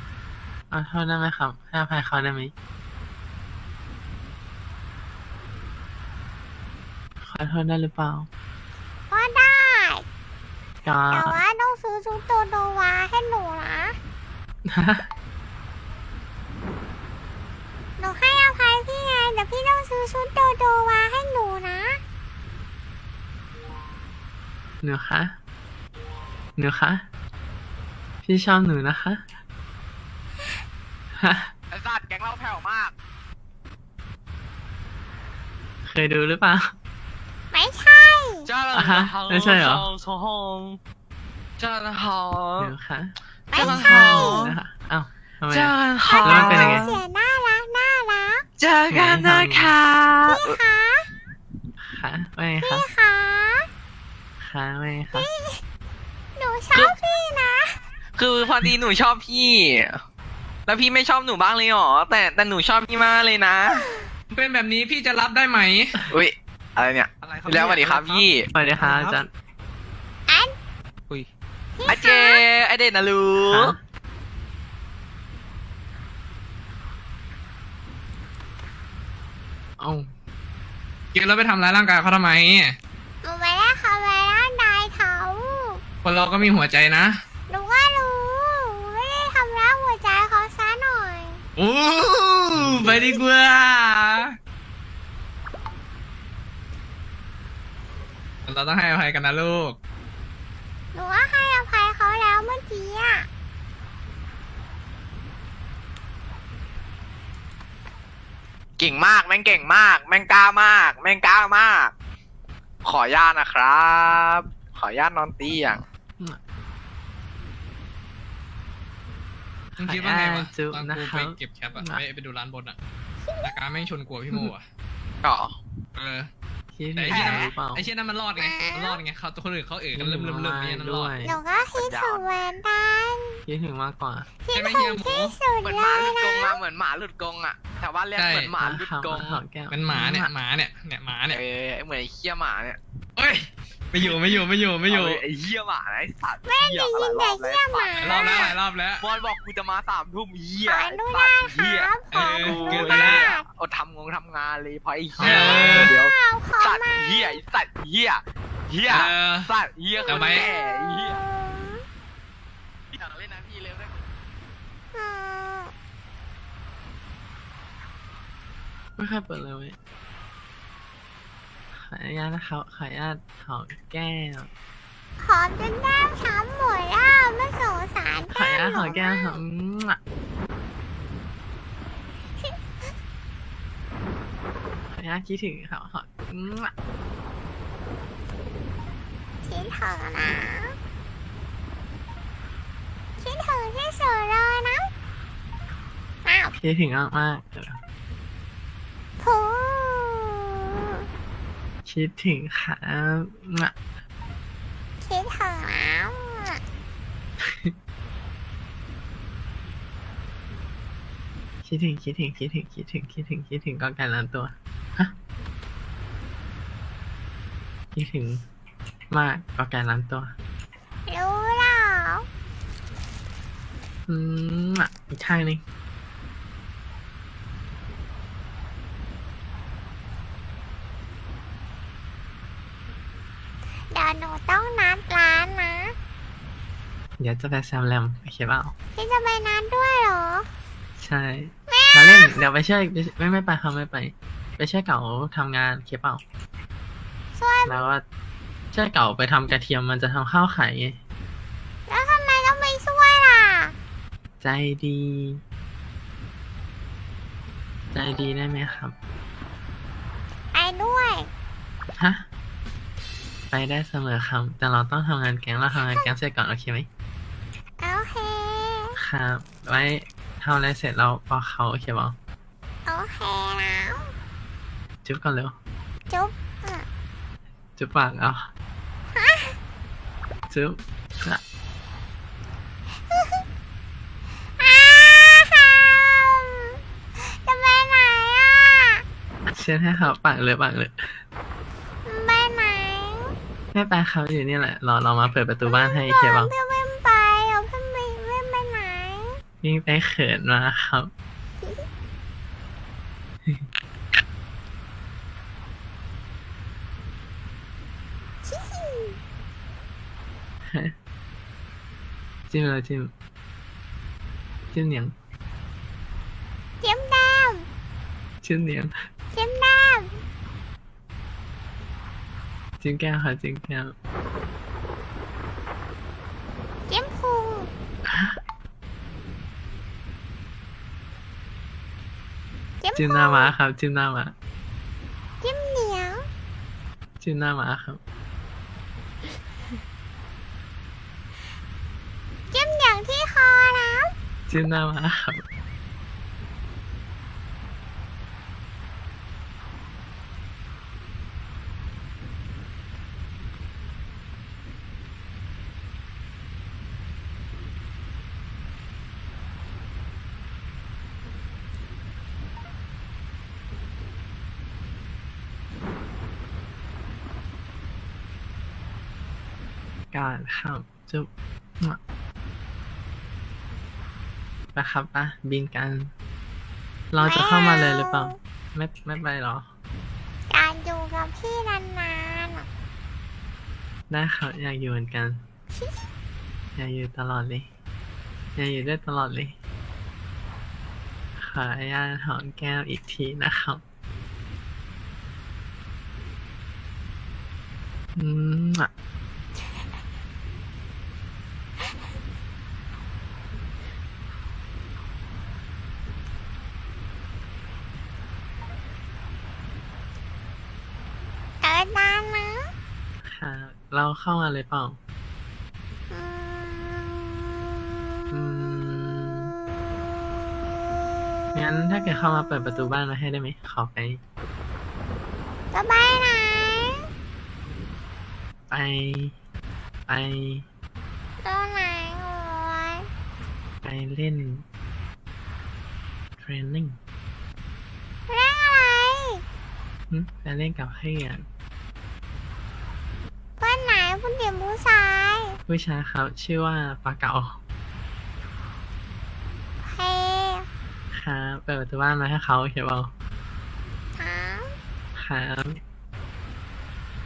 ขอโทษได้ไหมครับให้อภัยเขาได้ไหม ขอโทษได้หรือเปล่าก็ได้ก็แต่ว่าต้องซื้อชุดโตโดวาให้หนูนะหนูให้อภัยพี่ไงแต่พี่ต้องซื้อชุดโดโดมาให้หนูนะหนูคะหนูคะพี่ชอบหนูนะคะฮะไอ้สัตว์แก๊งเราแผ่วมาก เคยดูหรือเปล่าไม่ใช่ จ้าอะฮะไม่ใช่เหรอจ้าหอหนูคะไม่จ้าใช่นะคะอ้าวทำไมจ้าอะ หอแล้วมันเป็นยังไง เสียน่ารักน่ารักเจอกันนะคะพี่คะคะไม่คะพี่คะคะไม่คะหนูชอบพี่นะ คือพอดีหนูชอบพี่ แล้วพี่ไม่ชอบหนูบ้างเลยเหรอแต่แต่หนูชอบพี่มากเลยนะ เป็นแบบนี้พี่จะรับได้ไหม อุ้ย อะไรเนี่ยอะไรครับแล้วสวัสดีครับพี่สวัสดีค่ะอาจารย์อุ้ยพี่ไอเจคะไอเดนนะลูคะเอ้าเกลเราไปทำร้ายร่างกายเขาทำไม หนูไม่ได้ทำอะไรร่างกายเขาคนเราก็มีหัวใจนะหนูก็รู้หนูไม่ได้ทำร้ายหัวใจเขาซะหน่อย โอ้ไปดีกว่า เราต้องให้อภัยกันนะลูก หนูว่าให้อภัยเขาแล้วเมื่อกี้อะเก่งมากแม่งเก่งมาก แม่งกล้ามาก แม่งกล้ามาก ขออนุญาตนะครับ ขออนุญาตนอนเตียง มึงคิดว่าไงวะจุ๊บตอนนะกูคไปรับเก็บแคปอะไปไปดูร้านบนอะแต่การแม่งชนกลัวพี่โมอะก็เออ คิดแต่ถึงไอ้เชี่ยหนั้นนูหรือเปล่าไอ้เชี่ยนั้นมันรอดไงมันรอดไงเขาคนอื่นเขาเอ๋กันเริ่มเริ่มเริ่มไอ้เชี่ยนั้นรอดหนูก็คิดถึงเหมือนกันคิดถึงมากกว่าคิดใช่ไหมถึเฮีงยหมูที่สุดเหมือนเลหมายหลุดกรงนะอะเหมือนหมาหลุดกรงอะแต่ว่าเรียกใช่เหมือนหมาหลุดกรงหอมแก้มเป็นหมาเนี่ยหมาเนี่ยเนี่ยหมาเนี่ยเออเหมือนไอ้เหี้ยหมาเนี่ยเอ้ย ไม่อยู่ไม่อยู่ไม่อยู่ไม่อยู่เาไอ้เหี้ยหมานะไอ้สัตว์ไม่ได้ยินแต่เหี้ยหมาหลายรอบแล้วหลายรอบแล้วบอลบอกกูจะมาสามทุ่มเหี้ยขอไอ้ดูสัได้ตว์คเหี้ยรับขอเอดูอเกินไปได้แล้วอดทำงงทำงานเลยเพราะไอ้เหี้ยเออเดี๋ยวเอาขอสัตว์มาเหี้ยไอ้สัตว์เหี้ยเหี้ยเออสัตว์เหี้ยคนทำไมแก่ไอ้เหี้ยพี่อยากเล่นนะพี่เร็วได้อืมไม่เคยเปิดเลยเว้ยข ออนุญาตนะครับขออนุญาตหอมแก้มขอจนแก้มช้ำหมดอะไม่สงสารขออแก้นุมญาตหหนูอมแก้มหอมากมมั่วขออนุญาตคิดถึงเขาหอมมั่วคิดถึงนะคิดถึงที่สุดเลยนะอ้าวคิดถึงมากมากๆเดี๋ยว พู คิดถึงค่ะมั่วคิดถึงแล้วคิดถึงคิดถึงคิดถึงคิดถึงคิดถึงคิดถึงก็การล้านตัวฮะคิดถึงมากก็การล้านตัวรู้แล้วอืมอะอีกข้างหนึง เดี๋ยวหนู ต้องนัดร้านนะเดี๋ยวจะไปแซมแรมโอเคเปล่าพี่จะไปนัดด้วยเหรอ ใช่มาเล่นเดี๋ยวไปช่วยไม่ไม่ไปครับไม่ไป ไปช่วยเก่าทำงานเคเปล่าช่วยแล้วก็ช่วยเก่าไปทำกระเทียมมันจะทำข้าวไข่ไงแล้วทำไมต้องไปช่วยล่ะ ใจดี ใจดีได้ไหมครับ ไปด้วย ฮะ ไปได้เสมอครับ แต่เราต้องทำงานแก๊งเราทำงานแก๊งเสร็จก่อนโอเคไหมโอเค ครับไว้ทำอะไรเสร็จเราบอกเขาโอเคเปล่าโอเคแล้ว จุ๊บก่อนเร็ว จุ๊บอะจุ๊บปากเอาจุ๊บอะอ้าวจะไปไหนอะ เช็ดให้เขาปากเลยปากเลยไปไหน ไม่ไปครับอยู่นี่แหละรอเรามาเปิดประตูบ้านให้โอเคเปล่าเพื่อนไม่ไปเดี๋ยวเพื่อนไม่เพื่อนไปไหนวิ่งไปเขินมาครับจิ้มเลยจิ้มจิ้มเหนียงเจี๊ยบแดมจิ้มเหนียงจิ้มแก้ม จิ้มแก้วค่ะจิ้มแก้วจิ้มพุงจิ้มจิ้มพุหน้างม้าครับ จิ้มหน้าม้าจิ้มเหนียวจิ้มหน้าม้าครับจิ้มเหนียวที่คอนะ จิ้มหน้าม้าครับ การครับจุ๊บมั่วไปครับปะบินกัน เราจะเข้ามาเลยหรือเปล่า ไม่ไม่ไปหรอ การอยู่กับพี่นานๆอะได้ครับอยากอยู่เหมือนกัน อยากอยู่ตลอดเลย อยากอยู่ด้วยตลอดเลย ขออนุญาตหอมแก้วอีกทีนะครับ อืมอะ เกิดนานนะ ค่ะ เราเข้ามาเลยเปล่า อือืมมงั้นถ้าเกิดเข้ามาเปิดประตูบ้านมาให้ได้ไหม ขอไป จะไปไหนไป ไป ตัวไหนโอ้ยไปเล่น เทรนนิ่งเรื่องอะไร หึไปเล่นกับเพื่อนเพื่อนไหนผู้หญิงผู้ชายผู้ชายเขาชื่อว่าปลาเก๋าเฮครับเปิดประตูบ้านมาให้เขาเขียนบอกถามครับ